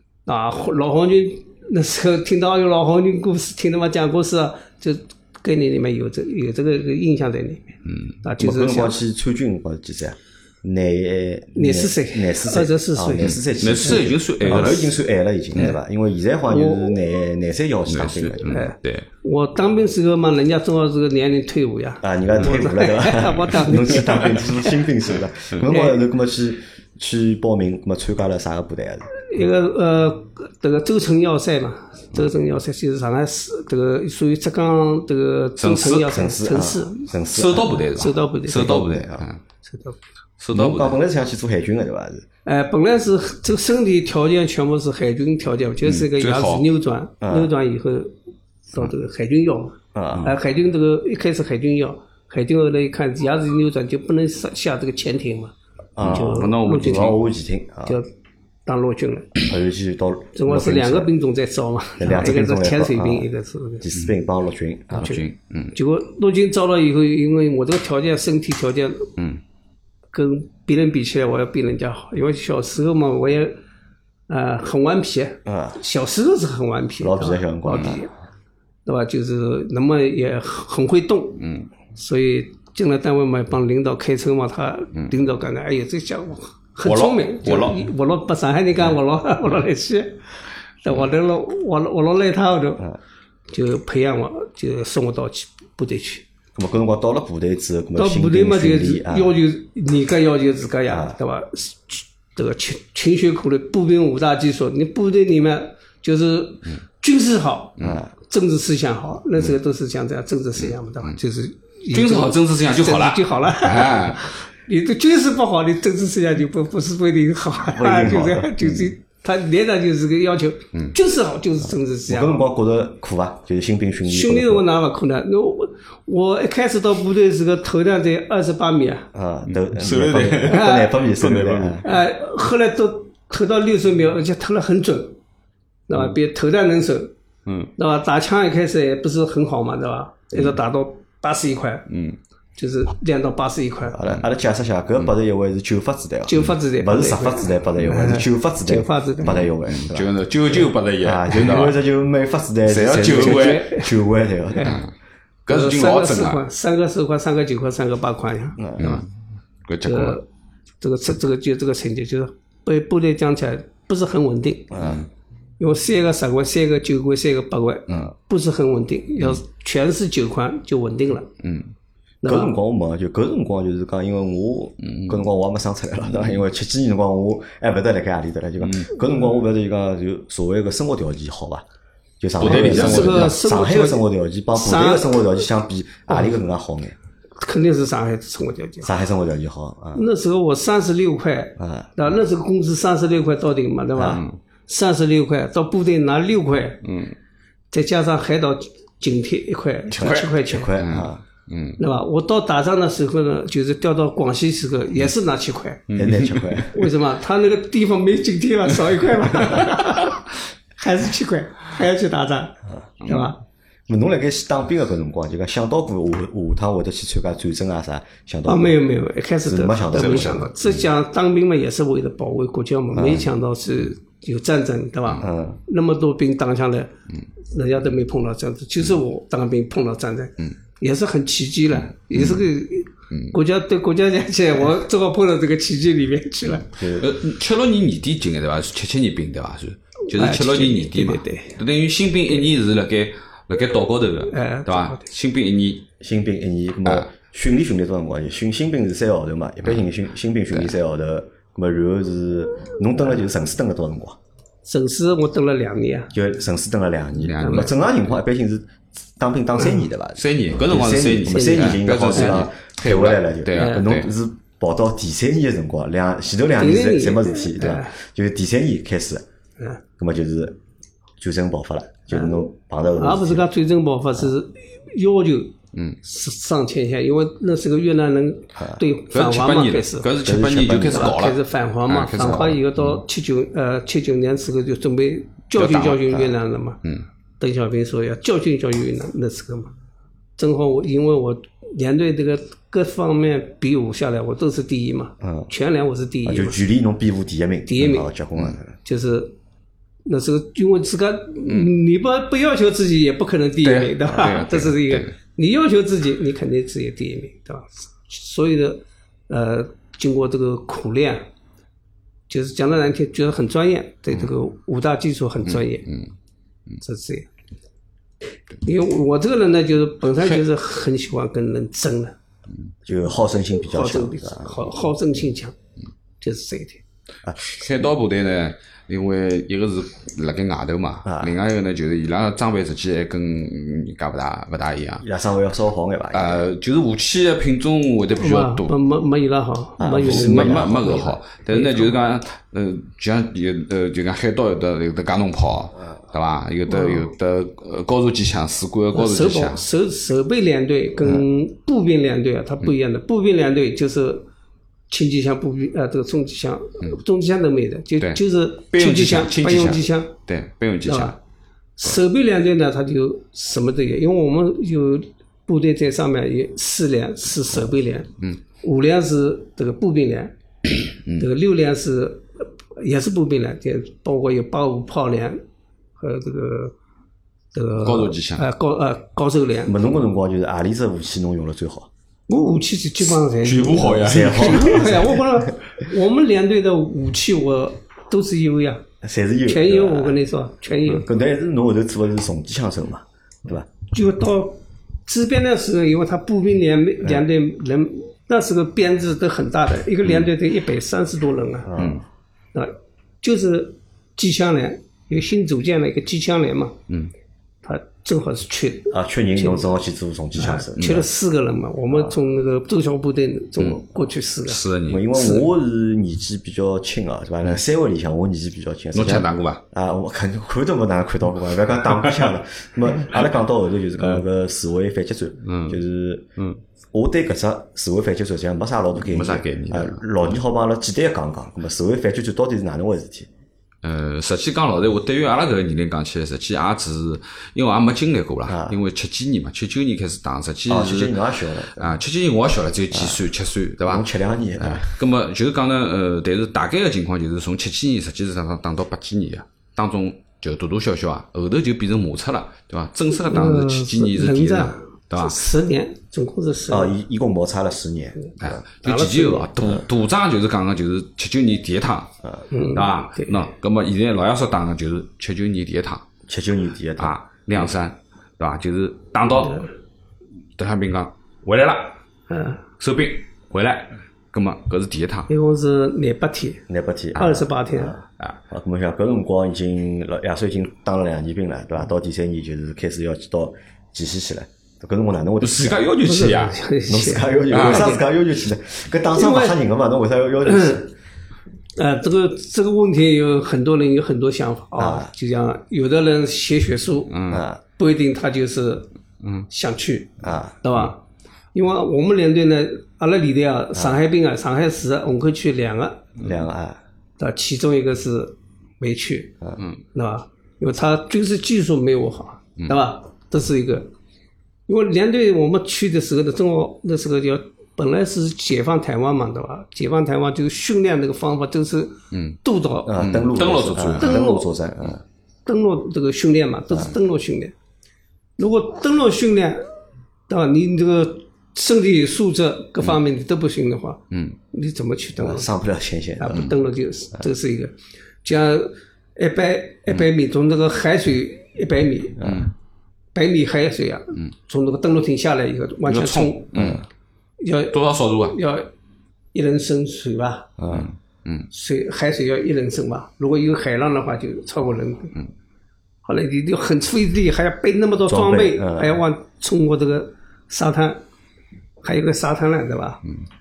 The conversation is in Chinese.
啊，老红军那时候听到有老红军故事，听他们讲故事，啊，就跟你里面有这有这个印象在里面。嗯，啊，就搿是辰光想去参军辰光几岁啊？廿廿四岁廿四岁，二十四岁啊廿四岁去，廿四岁已经算哎晚了后哦头已经算晚了，已经对伐？因为现在好像就是廿廿三要去当兵了，哎对伐嗯，对，我当兵时候嘛，人家中国这个年龄退伍呀， 啊，人家退伍了对伐？我当兵 侬去当兵是新兵是伐？搿辰光后头搿么去去报名，咁么参加了啥个部队啊？一个呃，这个州城要塞嘛，州城要塞就是上海市这个属于浙江这个州城要塞城市啊城市，城市啊首刀部队是吧？首刀部队首刀部队啊，知道不首刀部侬讲队。本来是想去做海军个对伐？是哎，本来是这身体条件全部是海军条件，就是这个最牙好齿扭转，扭转以后到这个海军要嘛。嗯啊，哎，海军这个一开始海军要，海军后来一看牙齿扭转就不能上下这个潜艇嘛，啊就那我陆们军就老武前艇啊，就当陆军了。后头去到总共是两个兵种在招嘛，对两 一个个兵种是在招潜水兵，啊一个是那个第四兵帮陆军啊，陆军，嗯，结果陆军招了以后，因为我这个条件、身体条件，嗯，跟别人比起来，我要比人家好。因为小时候嘛，我也呃很顽皮，啊，小时候是很顽皮，老皮的对吧小辰光啊老皮，对吧？就是那么也很会动，嗯，所以进了单位嘛，帮领导开车嘛，他领导感觉，哎呀，这家伙很我老聪明，我老就我老把上海人讲我老 我老来西，对我来了我老我老来他后头，就培养我，就送我到去部队去。咁么搿辰光到了部队之后，咁么到部新队兵嘛，就训是练啊，要求人家要求自家啊呀，对吧？这个勤勤学苦练，步兵五大基础。你部队里面就是军事好，嗯政治思想好，那时候都是讲这样，啊政治思想嘛，对吧？就是以嗯军事好，这政治思想就个好了就。好了。哎， 你的军事不好，你政治思想就不不是不一定好，啊不一定 就好嗯这样，就是他连长就是个要求，军事好就是政治思搿想好。辰光觉着苦伐？就是新兵训练，训练我哪勿可能？那我我一开始到部队是个头上在二十八米啊。啊，都手榴弹都两百米，手榴都弹两啊呃，后来都投到六十秒，而且投得很准，对吧？比投弹能手，嗯，对吧？打枪一开始也不是很好嘛，对吧？一直打到八十一块，嗯，啊就是练到八十一块，阿拉阿拉解释一下，搿八十一位是九发子弹啊，九发子弹勿是十发子弹八十一位，是九发子弹九发子弹八十一位，对伐就是九九八十一， 啊，就对因为吧？这就每发子弹侪要九九位位，九位对伐？搿事情三老个准四啊块，，三个四块，三个九块，三个八块呀。搿结这棍了。个这个这这个就这个成绩，就是被部队讲起来不是很稳定。嗯，因为三个十块，三个九块，三个八块，嗯，不是很稳定。要是全是九块就稳定了。嗯，那搿么嗯辰光我问啊，就搿辰光就是讲，因为我搿辰光我还没生出来了，对伐？因为七几年辰光我还勿得辣盖阿里搭了，嗯就讲搿辰光我勿是就讲就所谓个生活条件好伐？就上海部队个里生活这个条件，生上活海条个件嗯生活条件帮部队个生活条件相比，阿里个更加好眼。肯定是上海的生活条件。上海生活条件好啊，那时候我三十六块，啊，对吧？那时候工资三十六块到顶嘛，对嗯吧？三十六块到部队拿六块，嗯，再加上海岛津贴一块，七块块钱七，块啊，对吧？我到打仗的时候呢，就是调到广西时候嗯也是拿七块，也拿七 块。为什么？他那个地方没津贴了，少 一块嘛，还是七块，还要去打仗，嗯对吧？咾侬辣盖去当兵个搿辰光，就讲想到过下下趟会得去参加战争啊啥，想到啊，过没有没有，一开始是都没想到都没没想想到，只讲当兵嘛，也是为了保卫国家嘛，没想到是有战争，对吧？嗯，那么多兵当下来，人家都没碰到战争，就是我当兵碰到战争，嗯，也是很奇迹了，嗯也是个国家对国家讲起来，我正好碰到这个奇迹里面 去了。呃，七六年年底进的对伐？七七年兵对伐？算就是七六年年底嘛哎，对对就等于新兵一年是辣盖辣盖岛高头的，哎对伐？新兵一年新兵一年，咁啊么训练训练多少辰光？训新兵是三个号头嘛，一般性新新兵训练三个号头，咁么然后是侬蹲了就是城市蹲了多少辰光？省师我蹲了两年啊，就城市蹲了两年，两咁年嗯么正常情况一般性是当兵当三年对伐？三年，搿辰光是三年，咁么三年就应该标好准像三讲年退退回来了了就。对啊咁对侬是跑到第三年个辰光，两前头两年侪侪没事体对伐？就是第三年开始，嗯，咁么就是战争爆发了，就是侬碰到而啊不搿是种讲战争爆发是要求，嗯，上前线，因为那时候越南人啊对搿反是七华八嘛年开了，始，搿是七八年就开始搞开始了，反华嘛，啊开始反搞华了以后到七九呃七九年时候就准备教训教训越南了嘛。嗯，邓小平说要教训教训越南那时候嘛，正好我因为我连队这个各方面比武下来，我都是第一嘛。嗯，全连我是第一啊，就嘛，距离侬比武第一名，第一名哦结棍了。就是。那时候，因为自个，你不不要求自己，也不可能第一名，嗯对啊对对吧对？这是一个对，啊你要求自己，你肯定自己第一名，对吧？所以的，呃，经过这个苦练，就是讲的难听，觉得很专业，对这个五大基础很专业，嗯，这是这样。因为我这个人呢，就是本身就是很喜欢跟人争的，就好胜心比较好强胜，比啊是吧好好胜心强，就是这一点。海盗部队呢，因为一个是辣盖外头嘛，另外一个呢就是伊拉装备实际还跟人家勿大勿大一样。伊拉生活要稍微好眼伐？呃，就是武器的品种会得比较多。没没没伊拉好，没有啊是没嗯没没没搿好，但是呢，就是讲，呃，像有呃，就讲海盗有的有的加农炮，对伐？有的有的呃高速机枪，士官的高速手机枪保，手手备连队跟步兵连队啊，它不一样的。嗯步兵连队就是轻机枪、步兵啊，这个重机枪、重机枪都没的，就嗯对就是备用轻机机枪轻备机用枪机枪。啊对，备用机对枪吧，守备连队呢，它就什么都有，因为我们有部队在上面有四连是守备连，嗯，五连是这个步兵连，嗯这个六连是呃也是步兵连，也包括有八五炮连和这个这个高速机枪呃高呃高手连，没侬搿辰光就是何里只武器侬用了最好？我武器基基本上侪全 部好呀，侪好， 哎呀，我觉着我们连队的武器我都是有呀，侪是有。全有，对嗯伐我跟你说全有。搿但是侬后头做的是重机枪手嘛，对伐？就到支边的时候，因为他步兵连连队人那时候编制都很大的，一个连队得一百三十多人啊，嗯，啊，就是机枪连，一个新组建的一个机枪连嘛，嗯，他正好是缺啊，缺人侬只好去做重机枪手。嗯缺了四个人嘛，我们从那个周小部队中过去四个，是的因人。为我是年纪比较轻啊，对伐？那三位里向我年纪比较轻，侬实际上枪打过伐？啊，我看看都没哪能看到过，啊勿要讲打过枪 了。那么阿拉讲到后头就是讲那个自卫反击战，就是嗯，我对搿只自卫反击战实际上没啥老多概念，没啥概念啊，老倪好帮阿拉简单讲讲，那么自卫反击战到底是哪能回事体？呃，实际讲老实话，对于阿拉搿个年龄讲起来，实际也只是因为也没经历过啦，因为七几年嘛，七九年开始打，实际啊，其实是侬也晓得，啊，七几年我也小了，只有几岁，七岁，对伐侬？七两年啊，咁么就是讲呢，呃，但是大概个情况就是从七几年实际是打打到八几年啊，当中就大大小小啊，后头就变成摩擦了，对伐？正式的打嗯是七几年是第冷一战场，对伐？十年，总共是十啊，年，一一共摩擦了十年，哎，啊就前前后后，大嗯大仗就是讲个就是七九年第一趟，啊对伐？那咁么现在老爷说打个就是七九年第一趟七九年第一趟，啊，两三，对伐？就是打到邓小平讲回来了，嗯，收兵回来，咁么搿是第一趟一共是廿八天，那八天二十八天。啊。啊，咁么像搿辰光已经老亚叔已经当了两年兵了，对伐？到第三年就是开始要去到前线去了。搿辰光哪能会得啊自家要求去啊呀，侬自家要求，为啥自家要求去呢？搿打仗勿吓人个嘛，侬为啥要要求嗯去？呃，这个这个问题有很多人有很多想法啊，啊就像有的人写血书，嗯啊不一定他就是嗯想去，啊对吧？因为我们连队呢，阿拉里头啊，上海兵啊，上海市啊虹口区两个，两个啊对吧？其中一个是没去，嗯，对吧？因为他军事技术没有我好，对吧？这是一个。因为连队我们去的时候呢，正好那时候要本来是解放台湾嘛，对吧？解放台湾就是训练那个方法都是嗯督导啊，登陆登陆作作战，战登陆作战啊，登陆这个训练嘛，都是登陆训练。如果登陆训练，对吧？你这个身体素质各方面你都不行的话，嗯，你怎么去登陆啊？上不了前线啊，不登陆就是这是一个，就像一百一百米从这个海水一百米，嗯，百米海水啊，嗯，从那个登陆艇下来以后往前冲，嗯，要多少少数啊？要一人升水吧，啊嗯水海水要一人升吧，如果有海浪的话就超过人。嗯，好了，你就很费力，还要背那么多装装备备，嗯还要往冲过这个沙滩，还有个沙滩了，对吧？嗯，